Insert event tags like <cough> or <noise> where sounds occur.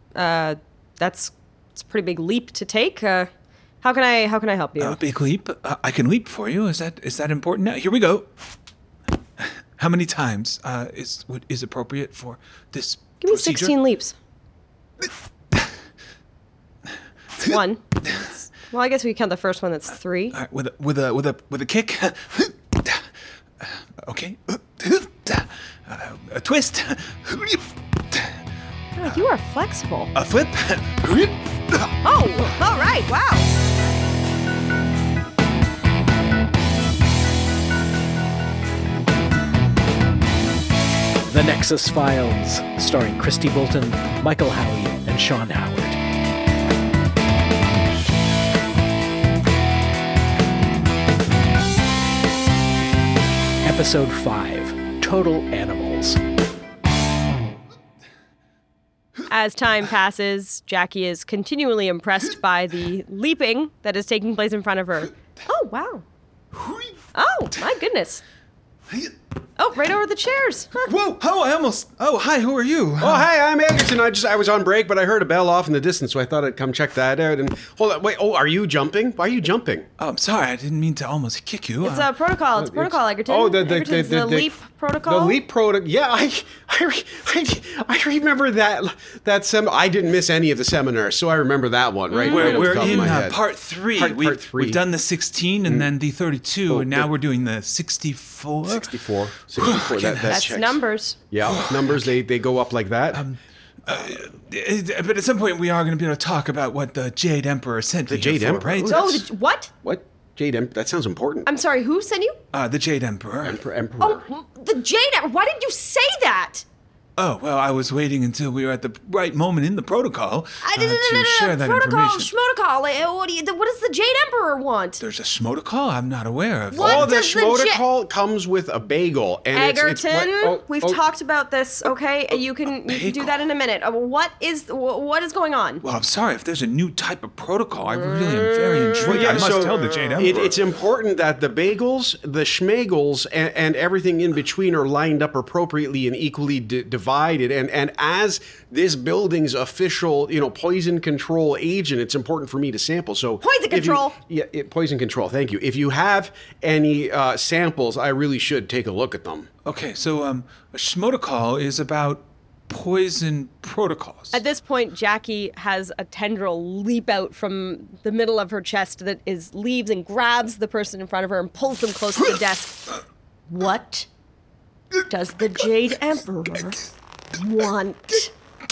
uh, that's, it's a pretty big leap to take. Uh, how can I, how can I help you? a big leap. Uh, I can leap for you. Is that is that important? Now, here we go. How many times uh, is what is appropriate for this? Give me procedure? 16 leaps. <laughs> one. <laughs> Well, I guess we count the first one. That's three. All right, with a, with a with a with a kick. <laughs> okay. <laughs> Uh, a twist. <laughs> Oh, you are flexible. A flip. Oh, all right. Wow. The Nexus Files, starring Christy Bolton, Michael Howie, and Sean Howard. Episode 5 total animals. As time passes, Jackie is continually impressed by the leaping that is taking place in front of <laughs> her. Oh, wow. Oh, my goodness. Oh, right over the chairs. Huh. Whoa! Oh, I almost. Oh, hi. Who are you? Oh, hi, I'm Anderson. I just I was on break, but I heard a bell off in the distance, so I thought I'd come check that out. And hold on, wait. Oh, are you jumping? Why are you jumping? Oh, I'm sorry. I didn't mean to almost kick you. It's Uh, a protocol. It's protocol, Egerton. Oh, the the, the, Egerton's the, the- leap protocol. The leap protocol. Yeah, I <laughs> I, re- I I remember that that sem. I didn't miss any of the seminars, so I remember that one. Mm. Right. off we're the we're top of in my uh, head. part three. Part- we've, part three. We've done the 16 and then the 32, and now good. we're doing the 64. 64. Oh, 64. that, that That's checks. numbers. Yeah, numbers. They they go up like that. Um, Uh, But at some point, we are going to be able to talk about what the Jade Emperor sent the Jade Emperor? right? Ooh, Oh, that's- the, what? what? Jade. Em- that sounds important. I'm sorry, who sent you? Uh, the Jade Emperor. Emperor. Emperor. Oh, the Jade. Why did you say that? Oh well, I was waiting until we were at the right moment in the protocol I uh, to <laughs> share that protocol, information. schmodocol. eh, What, do you, what does the Jade Emperor want? There's a schmodocol I'm not aware of. What Oh, the does the ja- schmodicol comes with a bagel, and it's, it's what- Egerton, oh, we've oh, talked about this, okay? you can you can do bagel. that in a minute. Uh, What is wh- what is going on? Well, I'm sorry if there's a new type of protocol. I really am very intrigued. I must Mm. oh, so tell the Jade Emperor. It, it's important that the bagels, the schmagels, and, and everything in between are lined up appropriately and equally d- divided. And and as this building's official, you know, poison control agent, it's important for me to sample. So Poison if you- control. yeah, it, poison control. Thank you. If you have any uh, samples, I really should take a look at them. okay, so um, a schmodocol is about poison protocols. At this point, Jackie has a tendril leap out from the middle of her chest that is leaves and grabs the person in front of her and pulls them close to the desk. What does the Jade Emperor want?